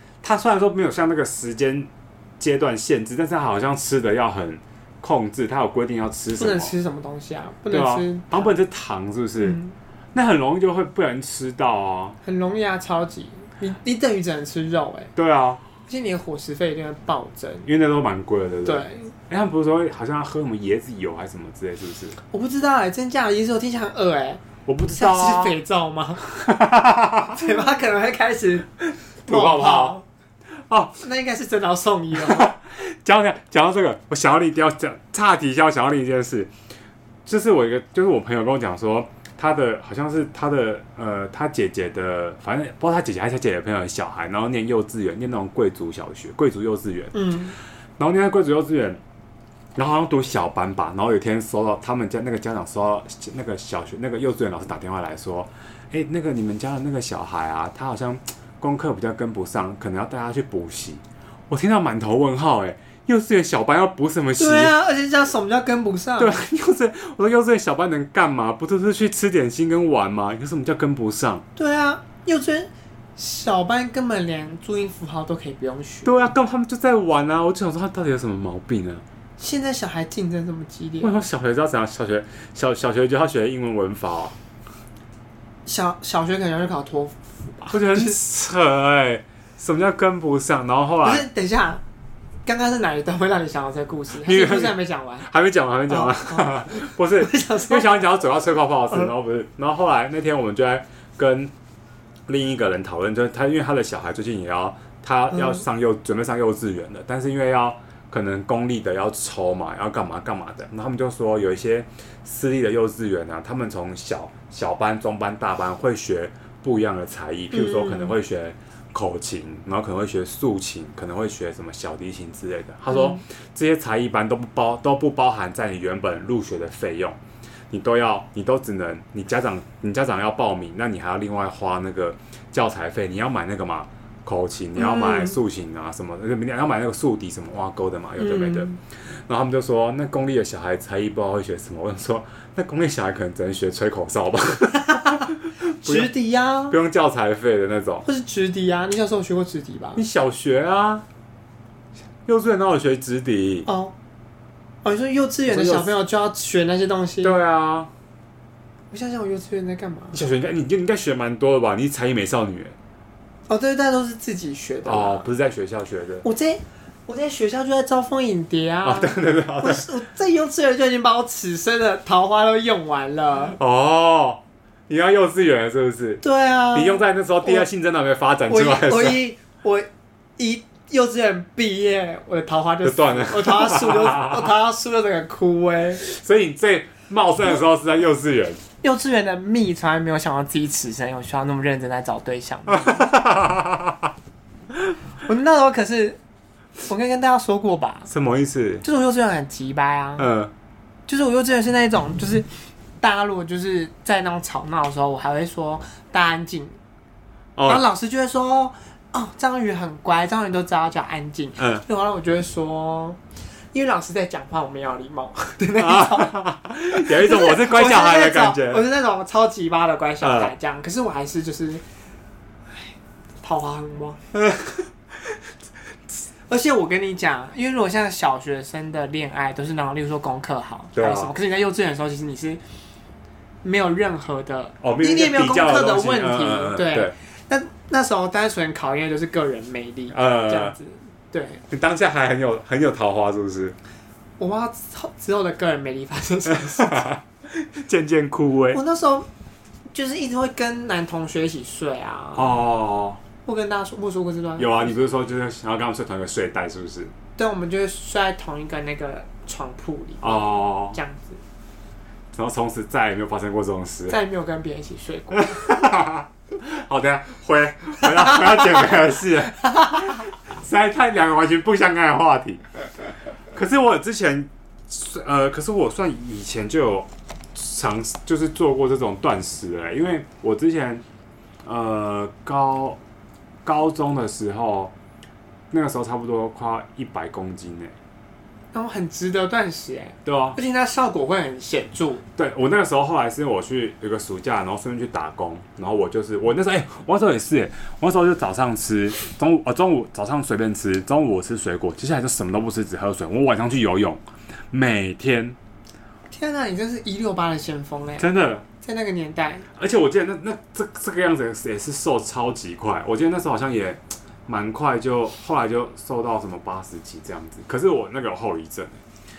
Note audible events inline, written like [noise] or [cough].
他虽然说没有像那个时间阶段限制，但是他好像吃的要很控制，他有规定要吃什不么能，吃什么东西啊？不对能啊吃，，好像不能吃糖，是不是？嗯，那很容易就会不小心吃到啊。很容易啊，超级。你你等于只能吃肉哎、对啊，而且你的伙食费一定会暴增。因为那都蛮贵的，对不对？对，哎，他们不是说好像要喝什么椰子油还是什么之类，是不是？我不知道哎、真假的意思我听起来很恶哎、我不知像道啊吃。肥皂 [laughs] 吗？嘴巴可能会开始吐泡泡泡。哦，那应该是真的要送医 [laughs] 哦。讲讲讲到这个，我想要你一定要讲岔题一下，我想要另一件事，就是我一个就是我朋友跟我讲说，他的好像是他的呃他姐姐的，反正不知道他姐姐还是他姐姐的朋友的小孩，然后念幼稚园，念那种贵族小学、贵族幼稚园，嗯，然后念在贵族幼稚园，然后好像读小班吧，然后有一天收到他们家那个家长收到那个小学那个幼稚园老师打电话来说，哎，那个你们家的那个小孩啊，他好像功课比较跟不上，可能要带他去补习。我听到满头问号、哎，幼稚园小班要补什么习？对啊，而且这样什么叫跟不上？对，幼稚园我说幼稚园小班能干嘛？不就是去吃点心跟玩吗？有什么叫跟不上？对啊，幼稚园小班根本连注音符号都可以不用学。对啊，刚他们就在玩啊！我就想说他到底有什么毛病啊？现在小孩竞争这么激烈为，什么小学就要怎样？小学小小学就要学英文文法、哦？小小学可能要去考托福吧？我觉得很就是扯哎、什么叫跟不上？然后后不来是，等一下，刚刚是哪一段会让你想到这个故事？还因为是故事还没讲完。还没讲完，还没讲完，哦 [laughs] 不是，我想因说为，小安讲到嘴巴吹泡泡的事，嗯然后不是，然后后来那天我们就在跟另一个人讨论，就是他因为他的小孩最近也要他要嗯上幼、准备上幼稚园了，但是因为要可能公立的要抽嘛，要干嘛干嘛的，然后他们就说有一些私立的幼稚园啊，他们从小小班、中班、大班会学不一样的才艺，譬如说可嗯能会学。口琴，然后可能会学竖琴，可能会学什么小提琴之类的。他说、嗯这些才艺班都不包都不包含在你原本入学的费用，你都要，你都只能，你家长，你家长要报名，那你还要另外花那个教材费，你要买那个嘛口琴，你要买嗯竖琴啊什么的，你要买那个竖笛什么挖沟的嘛，有的没的。嗯然后他们就说，那公立的小孩才艺不知道会学什么，我就说，那公立小孩可能只能学吹口哨吧， [laughs] 不用直笛啊不，用教材费的那种。或是直笛啊？你小时候有学过直笛吧你？小学啊，幼稚园哪有学直笛？哦，哦，你说幼稚园的我说幼小朋友就要学那些东西？对啊，我想想，我幼稚园在干嘛？你小学应该你你应该学蛮多的吧？你是才艺美少女哦，对，大家都是自己学的啦。哦，不是在学校学的。我在我在学校就在招蜂引蝶啊。哦，对对对，哦我是我在幼稚园就已经把我此生的桃花都用完了。哦，你要幼稚园了是不是？对啊，你用在那时候第二性征还没发展出我一来的时我候，一我一幼稚园毕业，我的桃花就 [laughs] 就断了我桃花树就我桃花树就整个枯萎。所以你最茂盛的时候是在幼稚园。幼稚园的蜜从来没有想到自己此生有需要那么认真在找对象。 [laughs] 我那时候可是，我跟跟大家说过吧，什么意思？就是我幼稚园很急掰啊，嗯，就是我幼稚园是那一种，就是大家如果就是在那种吵闹的时候，我还会说大家安静，然后哦，老师就会说，哦，章鱼很乖，章鱼都知道叫安静。嗯，然后我就会说，因为老师在讲话，我没有礼貌 [laughs] 的那一种，有一种啊我是乖小孩的感 [laughs] 我觉。嗯是那种超级巴的乖小孩这样。可是我还是就是，唉桃花很旺。 [laughs] 而且我跟你讲，因为如果像小学生的恋爱都是那种，例如说功课好对啊还是什么，可是你在幼稚园的时候，其实你是没有任何的，哦，你也没有比功较课的东西问嗯题嗯嗯对对，那那时候单纯考验就是个人魅力、这样呃，子。对，你当下还很有很有桃花，是不是？我不知道之后之后的个人魅力发生什么事。渐渐枯萎。我那时候就是一直会跟男同学一起睡啊。哦，我跟大家说，我说过这段。有啊，你不是说就是想要跟他们睡同一个睡袋，是不是？对，我们就会睡在同一个那个床铺里，哦，这样子，然后从此再也没有发生过这种事。再也没有跟别人一起睡 [laughs] 过。好的，回回到 [laughs] 回到减肥的事，实在太两个完全不相干的话题。可是我之前呃，可是我算以前就有尝试，就是做过这种断食了、因为我之前呃高高中的时候，那个时候差不多快一百公斤呢、那我很值得断食哎，对啊，而且它效果会很显著。对我那个时候后来是我去有个暑假，然后顺便去打工，然后我就是我那时候哎、我那时候也是、哎，我那时候就早上吃，中午呃中午早上随便吃，中午我吃水果，接下来就什么都不吃，只喝水。我晚上去游泳，每天天啊哪、你真是一六八的先锋哎，真的，在那个年代，而且我记得那那这这个样子也是也是瘦超级快，我记得那时候好像也蛮快就后来就瘦到什么八十几这样子，可是我那个有后遗症、